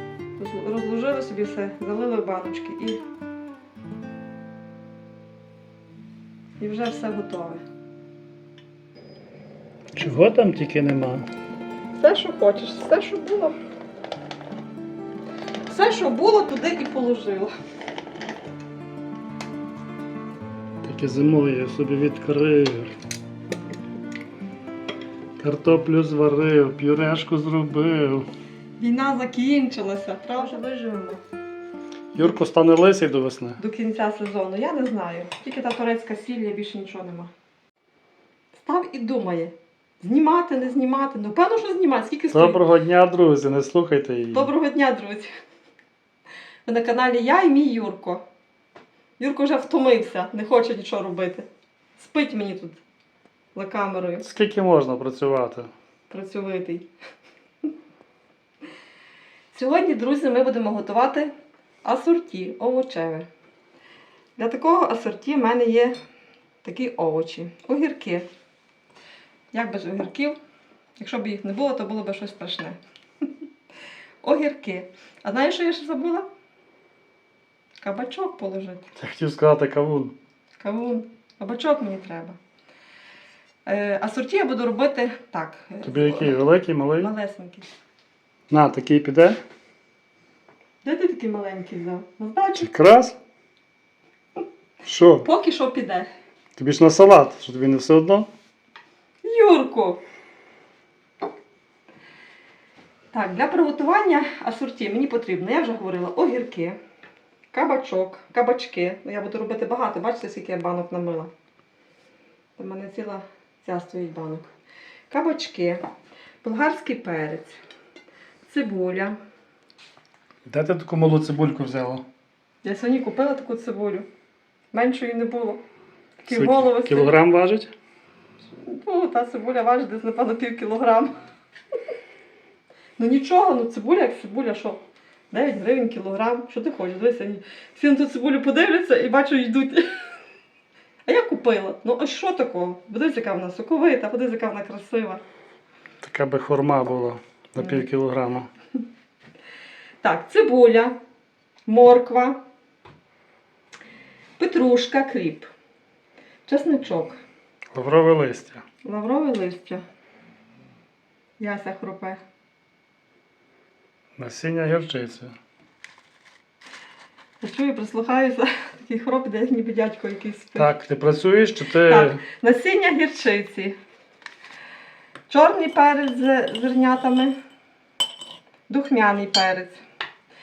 Розложили собі все, залили в баночки і, і вже все готове. Чого там тільки нема? Все, що хочеш, все, що було. Все, що було, туди і положила. Таке зимове я собі відкрив. Картоплю зварив, пюрешку зробив. Війна закінчилася, правда, виживемо. Юрко стане лисий до весни. До кінця сезону. Я не знаю. Тільки та турецька сіль, я більше нічого нема. Став і думає. Знімати, не знімати. Ну, певно, що знімати. Скільки стоїть? Доброго дня, друзі, не слухайте її. Доброго дня, друзі. Ви на каналі Я і мій Юрко. Юрко вже втомився, не хоче нічого робити. Спить мені тут за камерою. Скільки можна працювати? працьовитий. Сьогодні, друзі, ми будемо готувати асорті овочеве. Для такого асорті в мене є такі овочі. Огірки. Як без огірків? Якщо б їх не було, то було б щось страшне. Огірки. А знаєш, що я ще забула? Кабачок положити. Я хотів сказати кавун. Кавун. Кабачок мені треба. Е, асорті я буду робити так. Тобі який? Великий, малий? Малесенький. На, такий піде. Де ти такий маленький взяв? На здачу? Якраз. Що? Поки що піде. Тобі ж на салат, що тобі не все одно? Юрку! Так, для приготування асорті мені потрібно, я вже говорила, огірки, кабачок, кабачки. Ну, я буду робити багато, бачите, скільки я банок намила. У мене ціла ця стоїть банок. Кабачки, болгарський перець, цибуля. Де ти таку малу цибульку взяла? Я сьогодні купила таку цибулю. Меншої не було. Такі Скільки? голови. Кілограм важить? Ну, та цибуля важить десь, напевно, пів кілограма. Ну нічого, ну цибуля як цибуля, що? 9 гривень кілограм. Що ти хочеш? Дивися, всі на ту цибулю подивляться і бачу, йдуть. А я купила. Ну, а що такого? Подивись, яка вона соковита, подивись, яка вона красива. Така би хорма була на пів кілограма. Так, цибуля, морква, петрушка, кріп, чесничок, Лаврове листя. лаврове листя. Яся хрупе. Насіння гірчиці. Я чую, прислухаюся, такий хроп, як ніби дядько якийсь спить. Так, ти працюєш чи ти. Так. Насіння гірчиці, чорний перець з зернятами, духмяний перець,